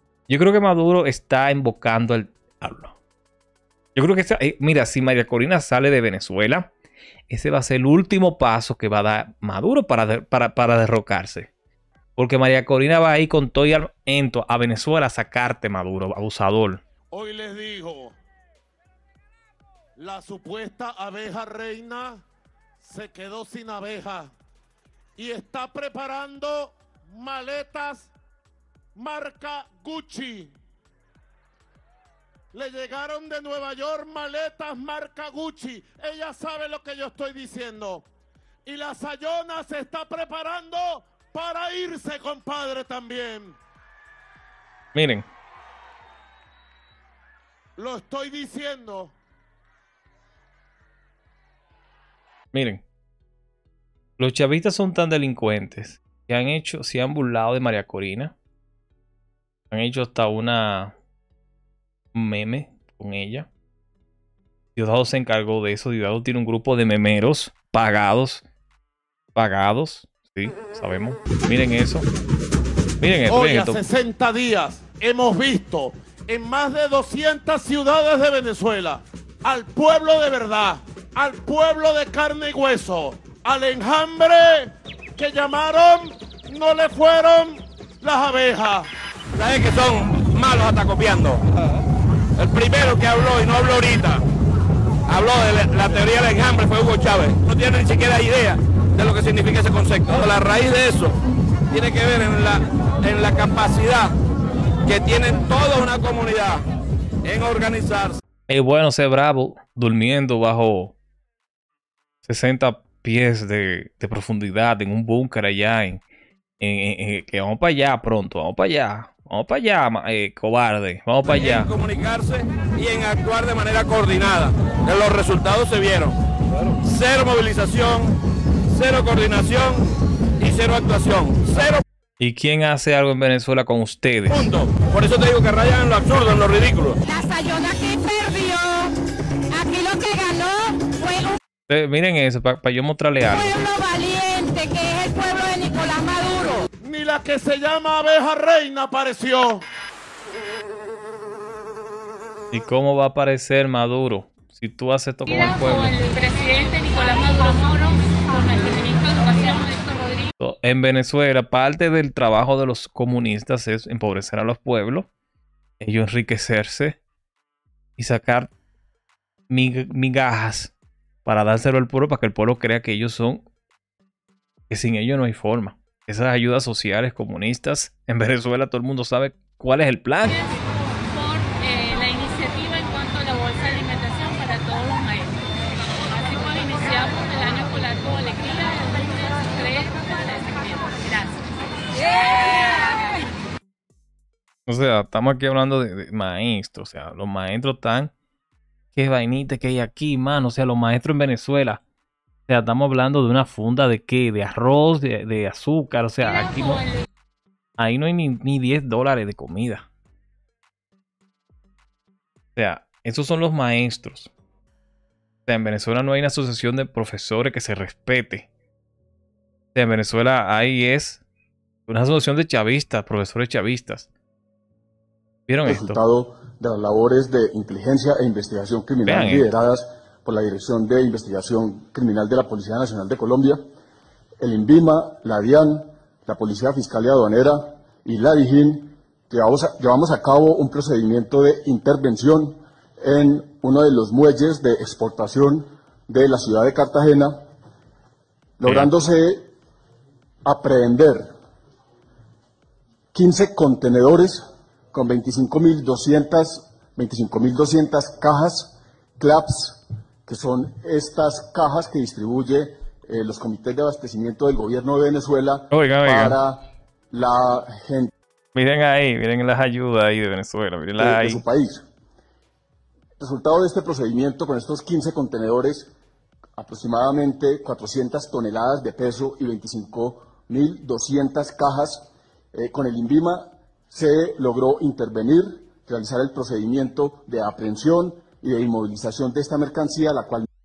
Yo creo que Maduro está invocando al diablo. Yo creo que, eh, mira, si María Corina sale de Venezuela, ese va a ser el último paso que va a dar Maduro para, para, para derrocarse. Porque María Corina va ahí con todo y armamento a Venezuela a sacarte, Maduro, abusador. Hoy les digo, la supuesta abeja reina se quedó sin abeja y está preparando maletas marca Gucci. Le llegaron de Nueva York maletas marca Gucci. Ella sabe lo que yo estoy diciendo. Y la Sayona se está preparando para irse, compadre, también. Miren. Lo estoy diciendo. Miren. Los chavistas son tan delincuentes que han hecho, se han burlado de María Corina. Han hecho hasta una meme con ella. Diosdado se encargó de eso. Diosdado tiene un grupo de memeros pagados. Pagados Sí, sabemos. Miren eso. Miren, esto, Hoy, a 60 días hemos visto en más de 200 ciudades de Venezuela al pueblo de verdad, al pueblo de carne y hueso, al enjambre que llamaron no le fueron las abejas. ¿Sabes que son malos hasta copiando? El primero que habló y no habló ahorita, habló de la teoría del enjambre fue Hugo Chávez. No tiene ni siquiera idea de lo que significa ese concepto. La raíz de eso tiene que ver en la, en la capacidad que tiene toda una comunidad en organizarse. Es bueno ser bravo durmiendo bajo 60 pies de, profundidad en un búnker allá en, que vamos para allá pronto, vamos para allá, vamos para allá, eh, cobarde, vamos para allá. En comunicarse y en actuar de manera coordinada. Los resultados se vieron. Cero movilización, cero coordinación y cero actuación. Cero. ¿Y quién hace algo en Venezuela con ustedes? Punto. Por eso te digo que rayan en lo absurdo, en lo ridículo. La Sayona que Eh, miren eso, para yo mostrarle algo. pueblo valiente, que es el pueblo de Nicolás Maduro. Ni la que se llama abeja reina apareció. ¿Y cómo va a aparecer Maduro? Si tú haces esto con el pueblo. el presidente Nicolás Maduro en Venezuela, parte del trabajo de los comunistas es empobrecer a los pueblos, ellos enriquecerse y sacar migajas para dárselo al pueblo para que el pueblo crea que ellos son, que sin ellos no hay forma. Esas ayudas sociales comunistas en Venezuela todo el mundo sabe cuál es el plan. O sea, estamos aquí hablando de, maestros. O sea, los maestros están. Qué vainita que hay aquí, mano. O sea, los maestros en Venezuela. O sea, estamos hablando de una funda de qué? De arroz, de, azúcar. O sea, aquí no. Ahí no hay ni, ni 10 dólares de comida. O sea, esos son los maestros. en Venezuela no hay una asociación de profesores que se respete. en Venezuela hay es una asociación de chavistas, profesores chavistas. ¿Vieron esto? De las labores de inteligencia e investigación criminal lideradas por la Dirección de Investigación Criminal de la Policía Nacional de Colombia, el INVIMA, la DIAN, la Policía Fiscal y Aduanera y la DIJÍN, llevamos llevamos a cabo un procedimiento de intervención en uno de los muelles de exportación de la ciudad de Cartagena, lográndose aprehender 15 contenedores con 25.200 25.200 cajas CLAPS, que son estas cajas que distribuye eh, los comités de abastecimiento del gobierno de Venezuela para la gente. Miren ahí, miren las ayudas ahí de Venezuela, miren de su país. Resultado de este procedimiento con estos 15 contenedores, aproximadamente 400 toneladas de peso y 25.200 cajas, eh, con el INVIMA se logró intervenir, realizar el procedimiento de aprehensión y de inmovilización de esta mercancía, la cual